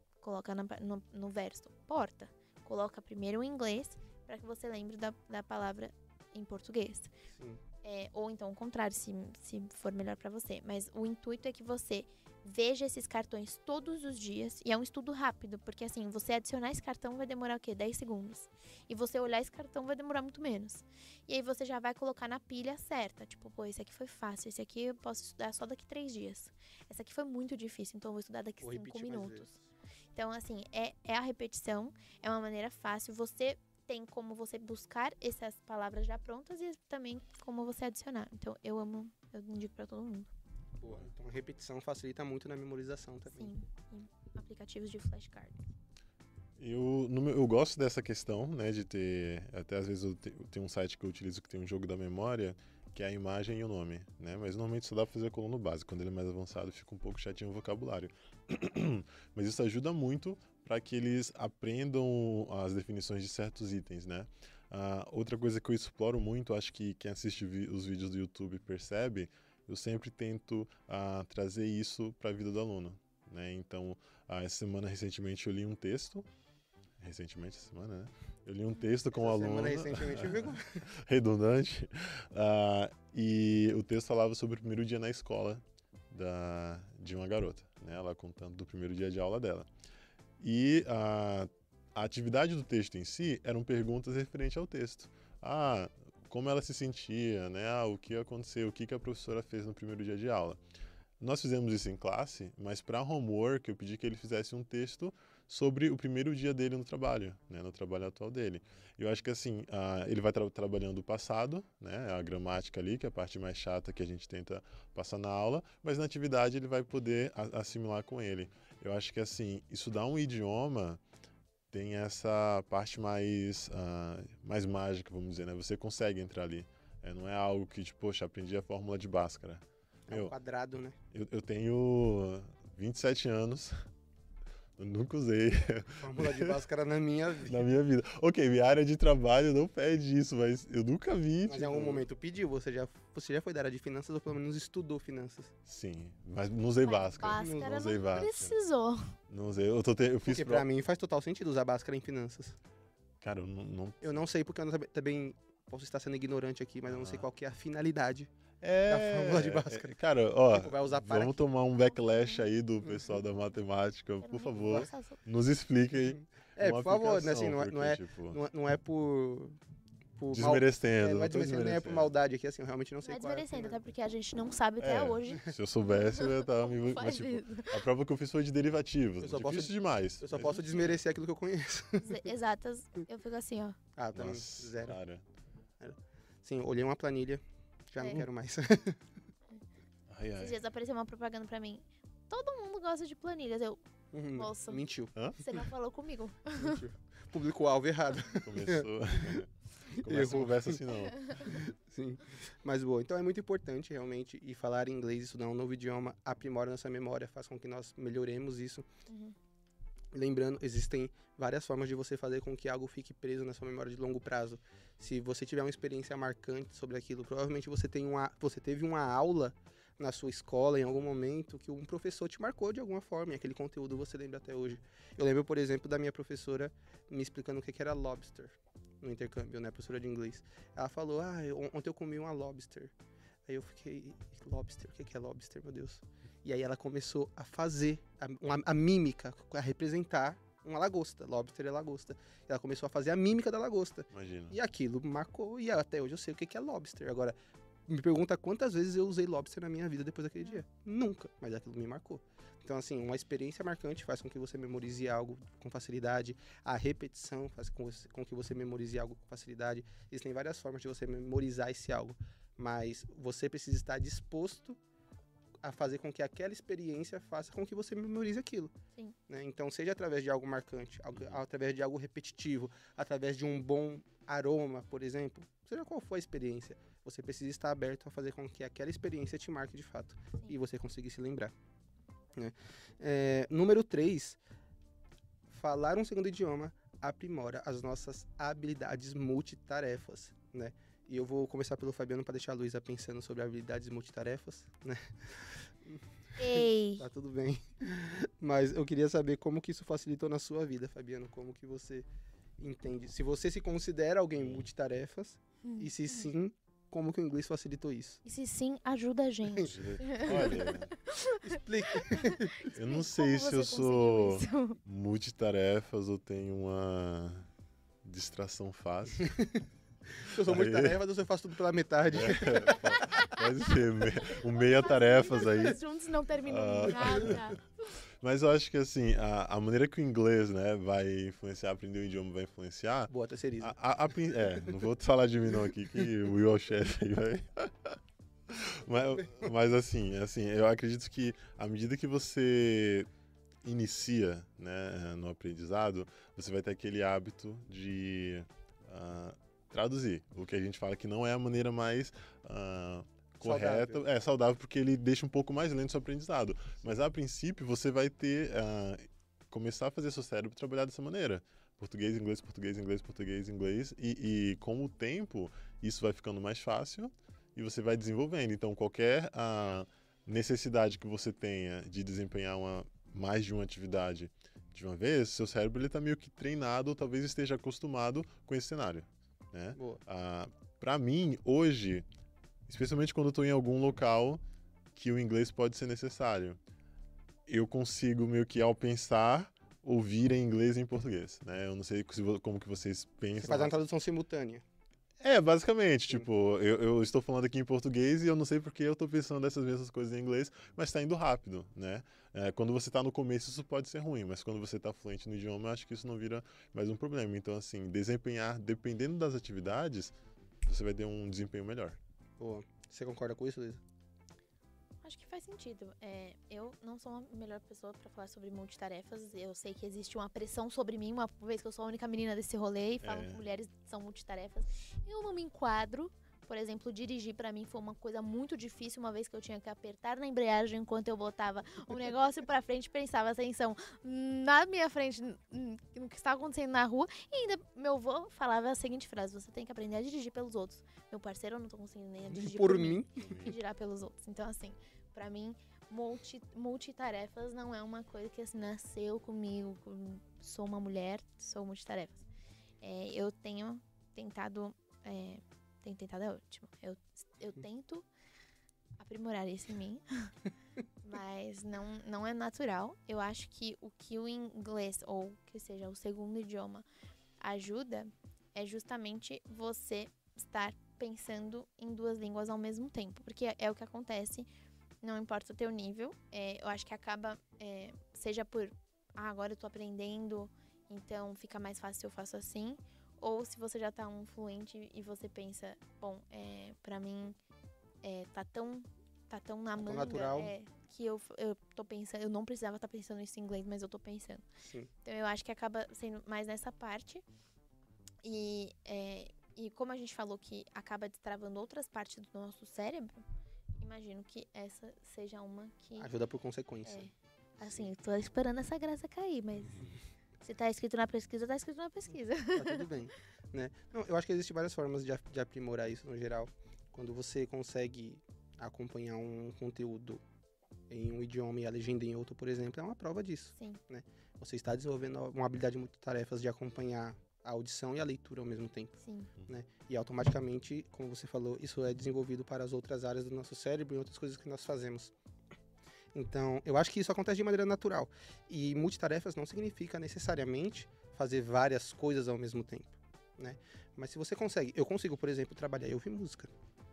coloca na- no, no verso, porta. Coloca primeiro o inglês para que você lembre da, da palavra em português. Sim. É, ou então o contrário, se, se for melhor para você. Mas o intuito é que você veja esses cartões todos os dias. E é um estudo rápido, porque assim, você adicionar esse cartão vai demorar o quê? 10 segundos. E você olhar esse cartão vai demorar muito menos. E aí você já vai colocar na pilha certa. Tipo, pô, esse aqui foi fácil, esse aqui eu posso estudar só daqui três dias. Esse aqui foi muito difícil, então eu vou estudar daqui Vou cinco repetir mais minutos. vezes. Então, assim, é, é a repetição, é uma maneira fácil. Você tem como você buscar essas palavras já prontas e também como você adicionar. Então, eu amo, eu indico pra todo mundo. Boa. Então a repetição facilita muito na memorização também. Sim, e aplicativos de flashcard. Eu, no meu- eu gosto dessa questão, né, de ter. Até às vezes eu, te- eu tenho um site que eu utilizo que tem um jogo da memória, que é a imagem e o nome, né? Mas normalmente só dá pra fazer colono básico. Quando ele é mais avançado, fica um pouco chatinho o vocabulário. Mas isso ajuda muito para que eles aprendam as definições de certos itens, né? Ah, outra coisa que eu exploro muito, acho que quem assiste os vídeos do YouTube percebe, eu sempre tento ah, trazer isso para a vida do aluno, né? Então, ah, essa semana recentemente eu li um texto recentemente essa semana, né? Eu li um texto com o Essa aluno. recentemente redundante. ah, e o texto falava sobre o primeiro dia na escola da, de uma garota, né? Ela contando do primeiro dia de aula dela. E a, a atividade do texto em si eram perguntas referentes ao texto. Ah, como ela se sentia, né? Ah, o que aconteceu, o que, que a professora fez no primeiro dia de aula. Nós fizemos isso em classe, mas para homework eu pedi que ele fizesse um texto sobre o primeiro dia dele no trabalho, né, no trabalho atual dele. Eu acho que assim, ele vai tra trabalhando o passado, né, a gramática ali, que é a parte mais chata que a gente tenta passar na aula, mas na atividade ele vai poder assimilar com ele. Eu acho que assim, estudar um idioma tem essa parte mais, uh, mais mágica, vamos dizer, né? Você consegue entrar ali. É, não é algo que, tipo, poxa, aprendi a fórmula de Bhaskara. É um quadrado, né? Eu, eu tenho 27 anos. Eu nunca usei. Fórmula de Bhaskara na minha vida. Na minha vida. Ok, minha área de trabalho não pede isso, mas eu nunca vi. Mas tipo... em algum momento pediu. Você já, você já foi da área de finanças ou pelo menos estudou finanças? Sim, mas não usei Bhaskara. Bhaskara não, usei não precisou. Não usei. Eu, tô te... eu fiz Porque pra mim faz total sentido usar Bhaskara em finanças. Cara, eu não, não... Eu não sei porque eu não, também posso estar sendo ignorante aqui, mas eu não sei qual que é a finalidade é, da fórmula de Bhaskara. É, cara, ó, vamos tomar um backlash aí do pessoal da matemática, por favor, nos expliquem. É, por favor, né, assim, não, é, não, é, tipo... não, é, por... por desmerecendo. Mal, é, não é desmerecendo, nem é por maldade aqui, assim, eu realmente não sei não é qual é. desmerecendo, até porque a gente não sabe até hoje. Se eu soubesse, eu ia estar me... Mas, tipo, a prova que eu fiz foi de derivativos, eu só difícil posso, demais. Eu só posso desmerecer aquilo que eu conheço. Exatas, eu fico assim, ó. Ah, tá, zero. Cara. Sim, olhei uma planilha, já é. não quero mais. ai, ai. Esses dias apareceu uma propaganda pra mim. Todo mundo gosta de planilhas. Eu, uhum, moça. Mentiu. Hã? Você não falou comigo. Mentiu. Publicou o alvo errado. Começou. Começa a conversa assim, não. Sim. Mas boa. Então é muito importante realmente e falar inglês, estudar um novo idioma, aprimora nossa memória, faz com que nós melhoremos isso. Uhum. Lembrando, existem várias formas de você fazer com que algo fique preso na sua memória de longo prazo. Se você tiver uma experiência marcante sobre aquilo, provavelmente você, tem uma, você teve uma aula na sua escola em algum momento que um professor te marcou de alguma forma e aquele conteúdo você lembra até hoje. Eu lembro, por exemplo, da minha professora me explicando o que era lobster no intercâmbio, né, professora de inglês. Ela falou: "Ah, ontem eu comi uma lobster". Aí eu fiquei, lobster, o que é lobster, meu Deus? E aí ela começou a fazer a, a, a mímica, a representar uma lagosta. Lobster é lagosta. Ela começou a fazer a mímica da lagosta. Imagina. E aquilo marcou, e até hoje eu sei o que é lobster. Agora, me pergunta quantas vezes eu usei lobster na minha vida depois daquele dia. Nunca, mas aquilo me marcou. Então, assim, uma experiência marcante faz com que você memorize algo com facilidade. A repetição faz com, com que você memorize algo com facilidade. Existem várias formas de você memorizar esse algo. Mas você precisa estar disposto a fazer com que aquela experiência faça com que você memorize aquilo. Né? Então, seja através de algo marcante, algo, uhum. através de algo repetitivo, através de um bom aroma, por exemplo, seja qual for a experiência, você precisa estar aberto a fazer com que aquela experiência te marque de fato Sim. e você conseguir se lembrar. Né? É, número 3, falar um segundo idioma aprimora as nossas habilidades multitarefas, né? E eu vou começar pelo Fabiano para deixar a Luísa pensando sobre habilidades multitarefas, né? Ei. tá tudo bem. Mas eu queria saber como que isso facilitou na sua vida, Fabiano, como que você entende? Se você se considera alguém multitarefas hum. e se sim, como que o inglês facilitou isso? E se sim, ajuda a gente. Olha, explica. Eu não sei se eu sou isso? multitarefas ou tenho uma distração fácil. eu sou muito tarefa, você faz tudo pela metade. É, pode ser, um meia tarefas aí. Juntos não terminam ah. nada. Mas eu acho que assim, a, a, maneira que o inglês, né, vai influenciar, aprender o idioma vai influenciar. Boa terceiriza. A, a, a, é, não vou falar de mim não aqui, que o Will é o chefe aí vai. mas, mas assim, assim, eu acredito que à medida que você inicia né, no aprendizado, você vai ter aquele hábito de uh, traduzir. O que a gente fala que não é a maneira mais uh, correta, saudável. é saudável porque ele deixa um pouco mais lento o seu aprendizado. Mas a princípio você vai ter uh, começar a fazer seu cérebro trabalhar dessa maneira. Português, inglês, português, inglês, português, inglês. E, e com o tempo, isso vai ficando mais fácil e você vai desenvolvendo. Então, qualquer uh, necessidade que você tenha de desempenhar uma, mais de uma atividade de uma vez, seu cérebro está meio que treinado ou talvez esteja acostumado com esse cenário. Né? Ah, para mim, hoje, especialmente quando eu estou em algum local que o inglês pode ser necessário, eu consigo meio que ao pensar ouvir em inglês e em português, né? Eu não sei como que vocês pensam. Você faz uma tradução simultânea. É, basicamente, tipo, eu, eu estou falando aqui em português e eu não sei porque eu estou pensando essas mesmas coisas em inglês, mas está indo rápido, né? É, quando você está no começo, isso pode ser ruim, mas quando você está fluente no idioma, eu acho que isso não vira mais um problema. Então, assim, desempenhar, dependendo das atividades, você vai ter um desempenho melhor. Boa. Você concorda com isso, Luísa? Acho que faz sentido. É, eu não sou a melhor pessoa pra falar sobre multitarefas. Eu sei que existe uma pressão sobre mim, uma vez que eu sou a única menina desse rolê e falam É. que mulheres são multitarefas. Eu não me enquadro. Por exemplo, dirigir pra mim foi uma coisa muito difícil, uma vez que eu tinha que apertar na embreagem enquanto eu botava um negócio pra frente prestava atenção na minha frente, no que estava acontecendo na rua. E ainda meu avô falava a seguinte frase: você tem que aprender a dirigir pelos outros. Meu parceiro, eu não tô conseguindo nem a dirigir Por por, mim. e girar pelos outros. Então, assim, pra mim, multi, multitarefas não é uma coisa que assim, nasceu comigo. com- Sou uma mulher, sou multitarefas. É, eu tenho tentado. É, tenho tentado é ótimo. Eu, eu tento aprimorar isso em mim. mas não, não é natural. Eu acho que o que o inglês, ou que seja o segundo idioma, ajuda é justamente você estar pensando em duas línguas ao mesmo tempo. Porque é o que acontece, não importa o teu nível. é, eu acho que acaba, é, seja por, ah, agora eu tô aprendendo, então fica mais fácil se eu faço assim. Ou se você já tá um fluente e você pensa, bom, é, pra mim é, tá tão tá tão na manga natural. é, que eu, eu tô pensando, eu não precisava estar pensando isso em inglês, mas eu tô pensando. Sim. Então eu acho que acaba sendo mais nessa parte. E, é, e como a gente falou que acaba destravando outras partes do nosso cérebro, imagino que essa seja uma que. Ajuda por consequência. É, assim, tô esperando essa graça cair, mas. Se tá escrito na pesquisa, tá escrito na pesquisa. Tá tudo bem. Né? Não, eu acho que existem várias formas de, de aprimorar isso no geral. Quando você consegue acompanhar um conteúdo em um idioma e a legenda em outro, por exemplo, é uma prova disso. Sim. Você está desenvolvendo uma habilidade muito tarefas de acompanhar a audição e a leitura ao mesmo tempo. Sim. E automaticamente, como você falou, isso é desenvolvido para as outras áreas do nosso cérebro e outras coisas que nós fazemos. Então, eu acho que isso acontece de maneira natural. E multitarefas não significa necessariamente fazer várias coisas ao mesmo tempo, né? Mas se você consegue, eu consigo, por exemplo, trabalhar e ouvir música